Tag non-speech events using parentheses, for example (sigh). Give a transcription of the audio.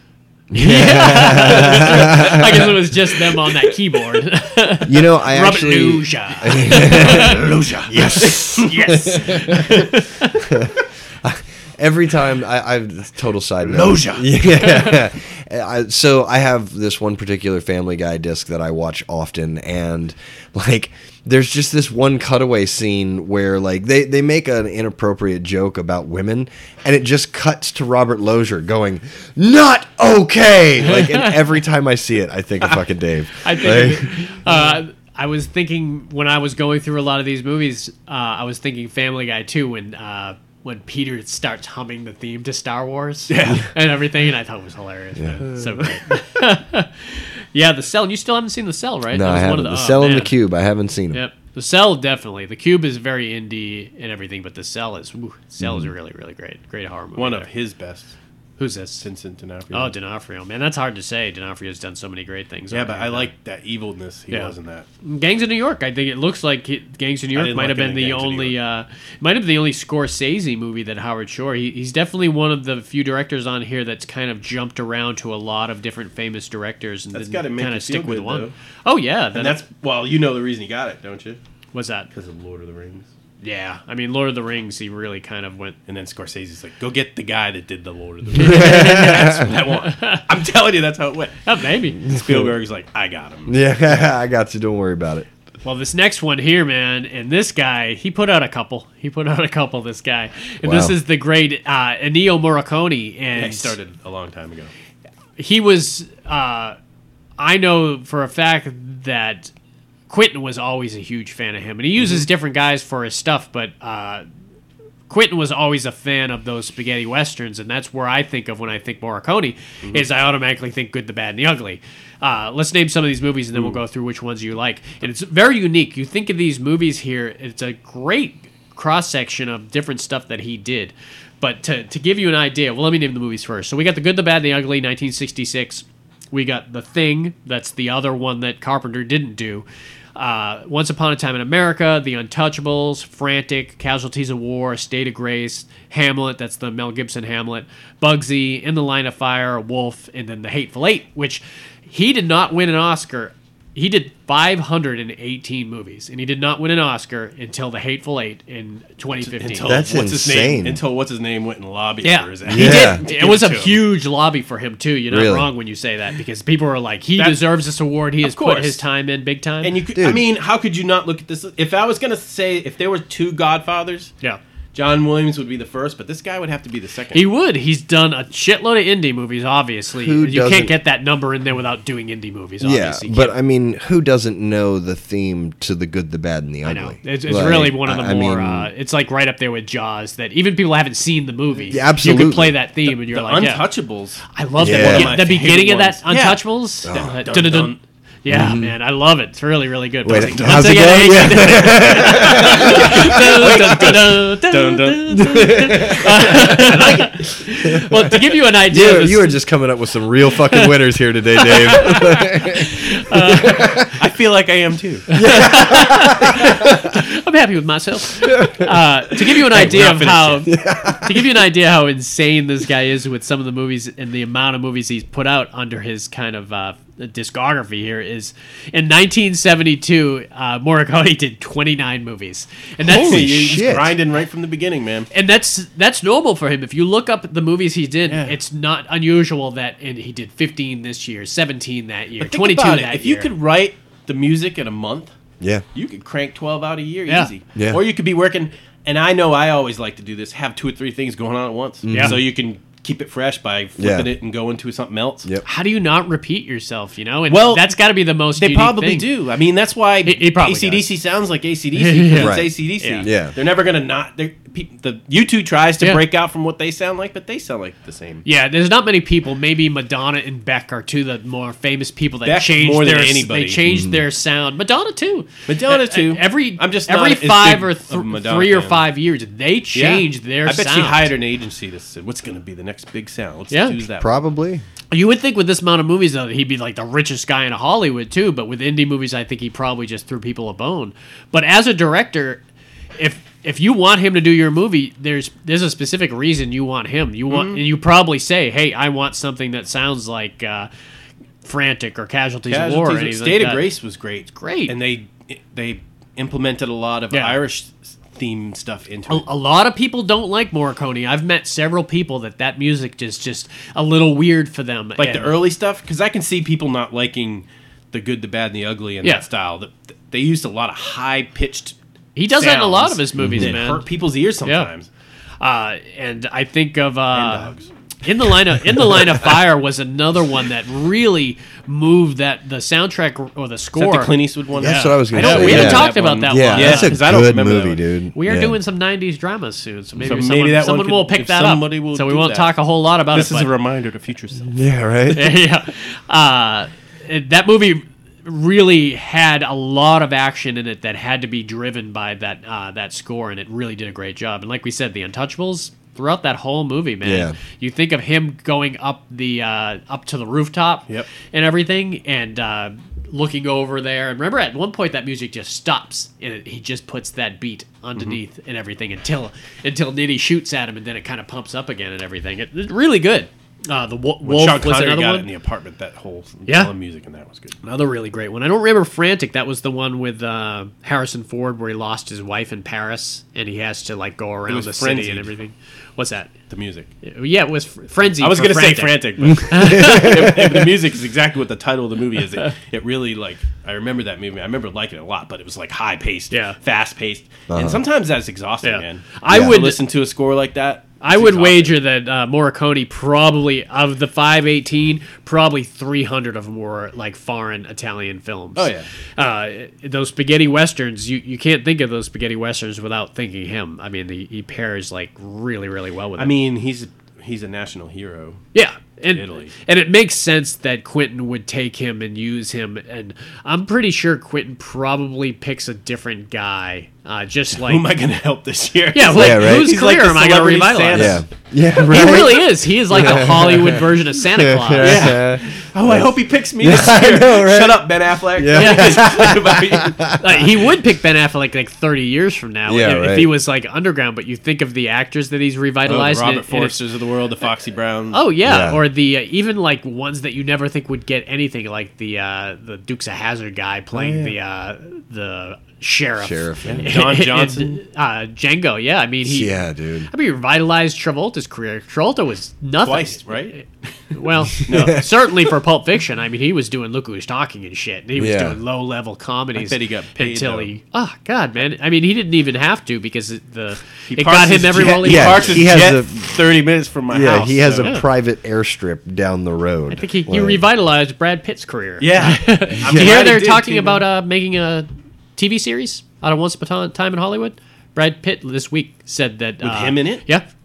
I guess it was just them on that keyboard. Robert you know, I actually. Luja. Yes. yes. Every time I, I've total side note. (laughs) Yeah. I, so I have this one particular Family Guy disc that I watch often, and like, there's just this one cutaway scene where like they they make an inappropriate joke about women, and it just cuts to Robert Lozier going, "Not okay." Like, and every time I see it, I think of fucking Dave. I think. Like, uh, I was thinking when I was going through a lot of these movies, uh, I was thinking Family Guy too. When uh, when Peter starts humming the theme to Star Wars yeah. and everything, and I thought it was hilarious. man. So good. (laughs) yeah, the cell. You still haven't seen the cell, right? No, That I was haven't. one of the oh, Cell and the man. Cube. I haven't seen them. Yep. The cell definitely. The cube is very indie and everything, but the cell is whew, cell Mm-hmm. is really really great. Great horror movie. One there. of his best, who's this? Vincent D'Onofrio. Oh, D'Onofrio. Man, that's hard to say. D'Onofrio's done so many great things. yeah, but I already. like that evilness he Yeah. was in that. Gangs of New York. I think it looks like it- Gangs of New I York didn't might like have it been in the Gangs of New only uh, might have been the only Scorsese movie that Howard Shore. He, he's definitely one of the few directors on here that's kind of jumped around to a lot of different famous directors and That's didn't gotta make kind you of stick feel with good, one. though. Oh yeah, that, And that's well, you know the reason he got it, don't you? what's that? Because of Lord of the Rings. Yeah, I mean Lord of the Rings. He really kind of went. And then Scorsese's like, "Go get the guy that did the Lord (laughs) of the Rings." that's what I want. I'm telling you, that's how (laughs) it went. Oh maybe. Spielberg's like, "I got him." Yeah, (laughs) I got you. Don't worry about it. Well, this next one here, man, and this guy, he put out a couple. He put out a couple. This guy, and this Wow. is the great uh, Ennio Morricone, and He started a long time ago. he was uh, i know for a fact that quentin was always a huge fan of him and he uses different guys for his stuff but uh, quentin was always a fan of those spaghetti westerns and that's where i think of when i think morricone is i automatically think good the bad and the ugly uh, let's name some of these movies and then we'll go through which ones you like and it's very unique you think of these movies here it's a great cross section of different stuff that he did. But to, to give you an idea, well, let me name the movies first. So we got The Good, the Bad, and the Ugly, 1966. We got The Thing, that's the other one that Carpenter didn't do. Uh, Once Upon a Time in America, The Untouchables, Frantic, Casualties of War, State of Grace, Hamlet, that's the Mel Gibson Hamlet, Bugsy, In the Line of Fire, Wolf, and then The Hateful Eight, which he did not win an Oscar he did 518 movies, and he did not win an Oscar until The Hateful Eight in 2015. Until That's what's his insane. name? Until what's his name went and lobbied yeah, for his he Yeah. did. To It give was a to him. huge lobby for him too. You're not Really? wrong when you say that because people are like, he That- deserves this award. He has put course. his time in big time. And you, could, I Dude. mean, how could you not look at this? If I was gonna say, if there were two Godfathers, yeah, John Williams would be the first, but this guy would have to be the second. he would. He's done a shitload of indie movies. Obviously, Who you can't doesn't- get that number in there without doing indie movies. Yeah, Obviously. You but I mean, who doesn't know the theme to the good, the bad, and the I ugly? know it's, it's Like, really one of the I- I more. mean, uh, it's like right up there with Jaws. That even people who haven't seen the movie, Yeah, you absolutely. could play that theme, and you're the like, yeah. Untouchables. I love Yeah. that. One the of be- The my favorite beginning of that ones. Yeah. Untouchables. Dun, dun, dun, dun. dun. Yeah, man, I love it. It's really, really good. Wait, Once how's it again, going? I- Yeah. Dun, dun, dun, dun, dun. Well, to give you an idea, You, of the you are just coming up with some real fucking winners (laughs) here today, Dave. I feel like I am too. I'm happy with (laughs) myself. Uh, to give you an idea of we're how, not (laughs) to give you an idea how insane this guy is with some of the movies and the amount of movies he's put out under his kind of uh, discography here is, in 1972, uh, Morricone (laughs) did 29 movies, and that's Holy He's Shit. grinding right from the beginning, man. and that's that's normal for him. If you look up the movies he did, Yeah. it's not unusual that and he did 15 this year, 17 that year, Think 22 about it. that If year. you could write the music in a month, yeah, you could crank 12 out a year Yeah. easy. Yeah. Or you could be working, and I know I always like to do this, have two or three things going on at once. Yeah. So you can keep it fresh by flipping Mm-hmm. Yeah. it and going to something else. Yep. how do you not repeat yourself? You know, and Well, that's got to be the most. They unique probably thing. do. I mean, that's why it probably ACDC sounds like (laughs) ACDC. 'cause Right. It's ACDC. Yeah. Yeah. They're never going to not. they're- pe- The U2 tries to Yeah. break out from what they sound like, but they sound like the same. Yeah, there's not many people. Maybe Madonna and Beck are two of the more famous people that Beck changed more than their anybody. Mm. They changed their sound. Madonna too. Madonna, Uh, too. Every I'm just every not as five big or of a th- Madonna three or fan. five years they changed Yeah. their. I bet sound. she hired an agency that said, "What's going to be the next big sound? Let's Yeah. choose that." probably. You would think with this amount of movies though that he'd be like the richest guy in Hollywood too, but with indie movies I think he probably just threw people a bone. But as a director, if if you want him to do your movie, there's there's a specific reason you want him. You want Mm-hmm. and you probably say, "Hey, I want something that sounds like uh, Frantic or Casualties, Casualties of War." Or of- anything State like of that. Grace was great. Great. and they they implemented a lot of Yeah. Irish theme stuff into A, it. a lot of people don't like Morricone. I've met several people that that music is just a little weird for them. like the And- early stuff because I can see people not liking the good, the bad, and the ugly in Yeah. that style. Th- th- They used a lot of high pitched. he does that in a lot of his movies, that man. hurt people's ears sometimes. Uh, and I think of uh, dogs. In the line of in the line (laughs) of fire was another one that really moved that the soundtrack or the Is score. that the Clint Eastwood one? That's what I was gonna I know, say. we yeah. haven't talked about that yeah, one. Yeah, that's a 'cause good I don't remember that movie, one. dude. We are Yeah. doing some '90s dramas soon, so maybe So maybe someone, that one someone could- will if pick that up. somebody will So we do won't that. talk a whole lot about This it. is but- a reminder to future self. (laughs) Yeah, right. yeah. Uh, it- that movie really had a lot of action in it that had to be driven by that uh, that score, and it really did a great job. And like we said, the Untouchables throughout that whole movie, man. Yeah. You think of him going up the uh, up to the rooftop, Yep. and everything, and. Uh, Looking over there, and remember at one point that music just stops, and it, he just puts that beat underneath and everything until until Nitty shoots at him, and then it kind of pumps up again and everything. It, it's really good. Uh, the wo- When wolf Sean was Connery another got one. it in the apartment, that whole Yeah. all the music in that was good. Another really great one. I don't remember Frantic. That was the one with uh, Harrison Ford where he lost his wife in Paris and he has to like go around was the city Frenzied. and everything. What's that? The music. Yeah, it was fr- Frenzy. I was for gonna Frantic. say frantic, but (laughs) if- if the music is exactly what the title of the movie is. It, it really like I remember that movie. I remember liking it a lot, but it was like high paced, Yeah. fast paced, Uh-huh. and sometimes that's exhausting, Yeah. man. I To would- listen to a score like that. I it's would exhausting. wager that uh, Morricone probably, of the 518, probably 300 of them were like foreign Italian films. Oh, yeah. Uh, those spaghetti westerns, you, you can't think of those spaghetti westerns without thinking him. I mean, he, he pairs like really, really well with I it. mean, he's he's a national hero. Yeah. And, Italy. and it makes sense that Quentin would take him and use him, and I'm pretty sure Quentin probably picks a different guy, uh, (laughs) just like Who am I going to help this year? yeah, It's like, Yeah, right. who's Oh He's clear like the am I going to celebrity revitalize? Santa. Yeah. Yeah, He right. really is. He is like the (laughs) Hollywood version of Santa Claus. Oh, I hope he (laughs) picks me this year. Shut up, Ben Affleck. (laughs) (laughs) Yeah. Like, he would pick Ben Affleck like 30 years from now if, Yeah, if right. he was like underground. But you think of the actors that he's Oh, the revitalized. and Robert it- and it's- Forsters of the world, the Foxy Brown. Oh yeah, Yeah. or the uh, even like ones that you never think would get anything, like the uh, the Dukes of Hazard guy playing Oh, the uh, the sheriff, (laughs) Sheriff, yeah. Don And, Johnson. uh, Django. Yeah, I mean he. Yeah, dude. I mean, he revitalized Travolta's career. Travolta was nothing. Twice, right? (laughs) (laughs) Well, no. (laughs) certainly for Pulp Fiction. I mean, he was doing Look Who's Talking and shit. And he was Yeah. doing low level comedies. I bet he got paid, until though. he. Oh God, man! I mean, he didn't even have to because it, the it parks got his him every jet- role He he yeah, wanted. parks his he has jet the- 30 minutes from my Yeah, house. he has so- a private airstrip down the road. I think he, he revitalized Brad Pitt's career. (laughs) Yeah. I'm Did you glad hear he they're did, talking too, about man. uh, making a TV series out of Once Upon a Time in Hollywood? Brad Pitt this week said that with him in it? Yeah,